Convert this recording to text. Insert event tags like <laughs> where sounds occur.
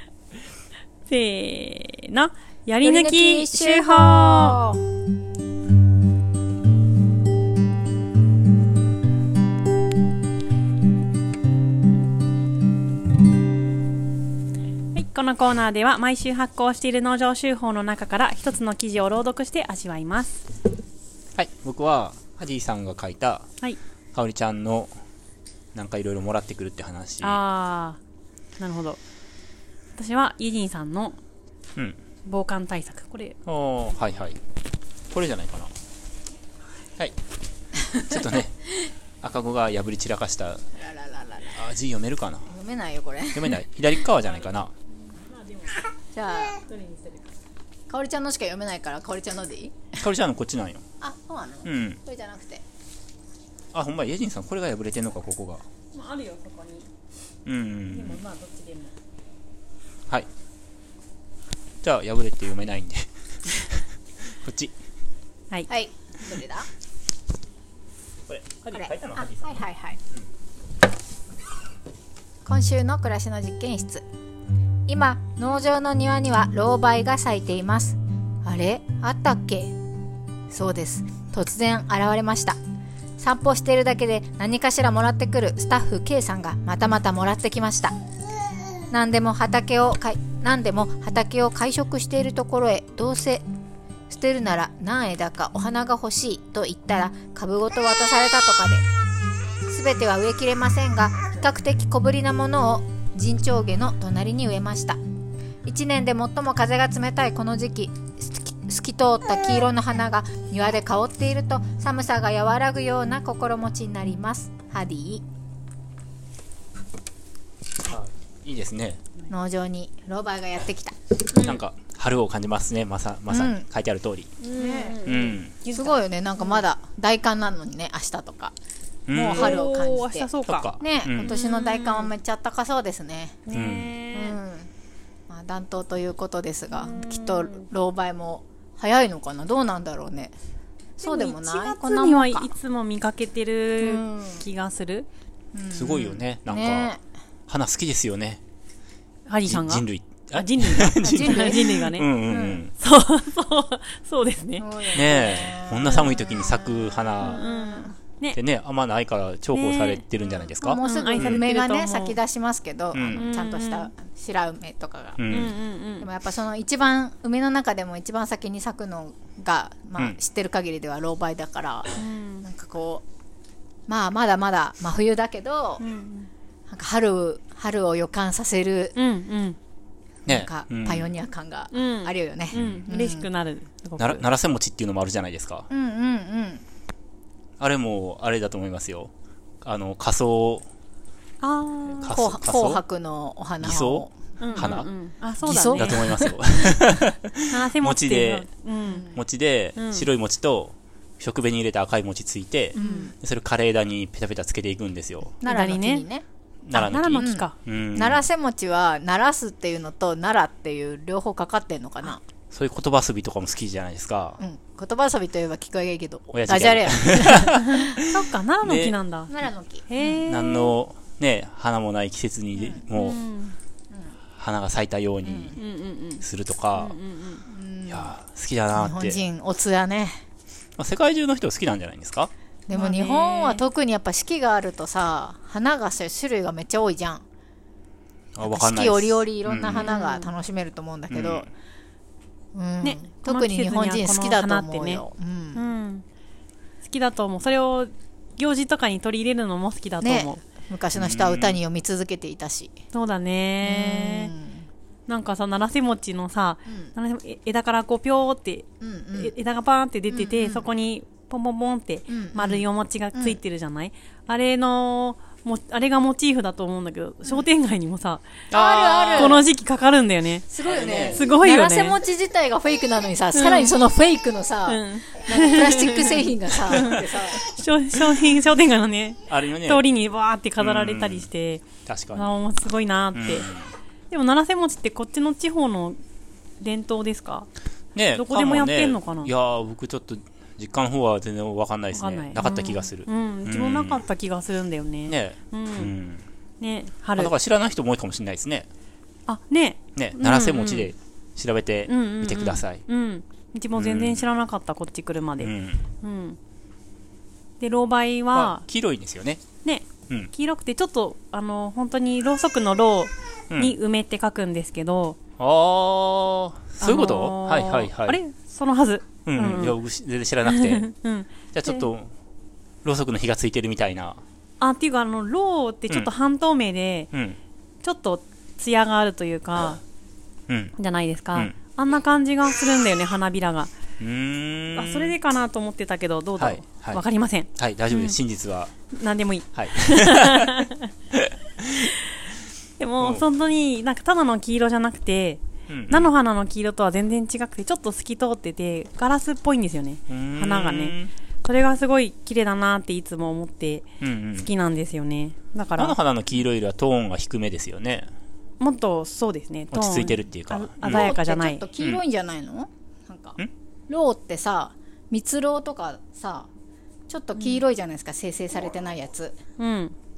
せーの。やり抜き週集報報はい、このコーナーでは毎週発行している農場集報の中から一つの記事を朗読して味わいます。はい、僕は、ハジーさんが書いた、はい。かおりちゃんの、なんかいろいろもらってくるって話。あー、なるほど。私は、イジンさんのうん。防寒対策。これ、おー、はいはい。これじゃないかな。はい。ちょっとね、 <laughs> 赤子が破り散らかした、あラララララー字読めるかな読めないよこれ読めない。左側じゃないかな。じゃあかおりちゃんのしか読めないからかおりちゃんのでいいかおりちゃんのこっちなんよ。あそうなの、うこん。れじゃなくてあ、ほんまや、イェジンさん、これが破れてんのか、ここが。あるよ、そこに。うんうんうん。まあ、どっちでも。はい。じゃあ、破れて読めないんで。 <laughs> こっち。はい。はいどれだこれ、ハこジれーあ書いたのはハいジーさん。はいはい、今週の暮らしの実験室今農場の庭には老梅が咲いていますあれあったっけそうです突然現れました散歩しているだけで何かしらもらってくるスタッフ K さんがまたまたもらってきました何でも畑をかい何でも畑を会食しているところへどうせ捨てるなら何枝かお花が欲しいと言ったら株ごと渡されたとかで全ては植えきれませんが比較的小ぶりなものを陣長下の隣に植えました1年で最も風が冷たいこの時期すき透き通った黄色の花が庭で香っていると寒さが和らぐような心持ちになりますハディいいですね。農場にロバーがやってきた、なんか、春を感じますね、まさ、まさに、うん書いてある通り。うん。すごいよねなんかまだ大寒なのにね明日とかうんもう春を感じておー明日そうそっか。か。ね、うん今年の大寒はめっちゃ暖かそうですねねえうんまあ、暖冬ということですがきっと老梅も早いのかなどうなんだろうねそうでもない1こ月んなにもはんいかつも見かけてる気がする。すごいよね。なんか、ね花好きですよね。ハリーさんが人類。あ人類が人類人類がうんね。うんうん。そう、そう、そうですね。そうだよねえ、こんな寒い時に咲く花ねってね、あんまないから重宝されてるんじゃないですか。もうすぐうん愛されてる梅がと思ねう咲き出しますけど、あうのちゃんとした白梅とかが、う。うんうんんでもやっぱその一番梅の中でも一番先に咲くのが、まうあん、知ってる限りでは老梅だから、んなんかこうまあまだまだ真冬だけど、うん。なんか春春を予感させるうんうん。なんねかうんパイオニア感がうんあるよね。うん。嬉しくなる。すごくなら、ならせ餅っていうのもあるじゃないですか。うんうんうん。あれも、あれだと思いますよ。あの、仮想、あー紅仮想、白仮紅想白のお花偽を装。うんうんうん花あ、そう偽装だだとね。思いますよ。七瀬餅っていうのうん。 <laughs> 餅で、ん白い餅と、食紅に入れた赤い餅ついて、それ枯れ枝にペタペタつけていくんですよ。奈良の木に枝ね。奈良奈良のの木。木か。うん奈良瀬餅は、奈良すっていうのと奈良っていう両方かかってんのかな。そういう言葉遊びとかも好きじゃないですかう。ん。言葉遊びといえば聞こえがいいけど、親父ダジャレや。そっか、奈良の木なん <laughs> だ。奈良の木。へえ。何のね、花もない季節に、もう、うん花が咲いたようにうんうんするとか、いやー好きだな日ーっ本て、人、おつやね。まあ、世界中の人好きなんじゃないんですかでまもあね日本は特にやっぱ四季があるとさ、花がさ種類がめっちゃ多いじゃん。あわか四んな季いです折々いろんな花が楽しめると思うんだけど、うんね特に日本人好きだと思うよ。うんうん。うん。好きだと思う。それを行事とかに取り入れるのも好きだと思うね。、昔の人は歌に読み続けていたし、そうだねなんかさ、ならせ餅のさ、ならせえ枝からこう、ぴょーって、うんうんえ枝がパーンって出てて、そこに、ポンポンポンってんうん、丸いお餅がついてるじゃない、あれの、もあれがモチーフだと思うんだけど、商店街にもさ、あるあ <laughs> るこの時期かかるんだよね。すごいよね。すごいよね長瀬餅自体がフェイクなのにさ、さらにそのフェイクのさ、うなんかん。プラスチック製品がさ、あってさ商 <laughs> 商品、商店街のね、あるよね。通りにわーって飾られたりして、確かに。ああ、もうすごいなーって。でも、七瀬餅ってこっちの地方の伝統ですかねどこでもやってんのかなもねいやー僕ちょっと実家の方は全然わかんないですわかんなねいなかった気がする、うん、うちもなかった気がするんだよね。ねう。うんんね、あ春だか。ら知らない人も多いかもしれないですねあ、ね、ねうん七瀬餅で調べてうんうんうんみてくださいうん。うちも全然知らなかった、こっち来るまうで。んうん。で、老梅まあは、黄色いんですよねね、うん黄色くて、ちょっと、あの、本当に、ろうそくのろううんに梅って書くんですけど、あーそういうこと、あのーはいはいはいあれそのはず。うんうん、うんいや僕全然知らな <laughs> くてじうん。ゃあちょっとろうそくの火がついてるみたいなあ、っていうか、あの、ろうってちょっと半透明で、うんちょっと、艶があるというか、うんじゃないですか。うんあんな感じがするんだよね、花びらが。うーんあ、それでかなと思ってたけど、どうだろうはいわ、はいかりません。はい大丈夫です、真実はなんでもいい。 <laughs> はいでも、うん本当に、なんかただの黄色じゃなくて、菜の花の黄色とは全然違くて、ちょっと透き通ってて、ガラスっぽいんですよね。花が花ねそれがすごい綺麗だなっていつも思ってうんうん好きなんですよね。だか菜のら、花の黄色よりはトーンが低めですよねもっとそうですね、落ち着いてる。るっていうかあ鮮やかじゃないロウってちょっと黄色いんじゃないの、なんかん。ロウってさ、蜜ロウとかさ、ちょっと黄色いじゃないですか、生成されてないやつ。うん。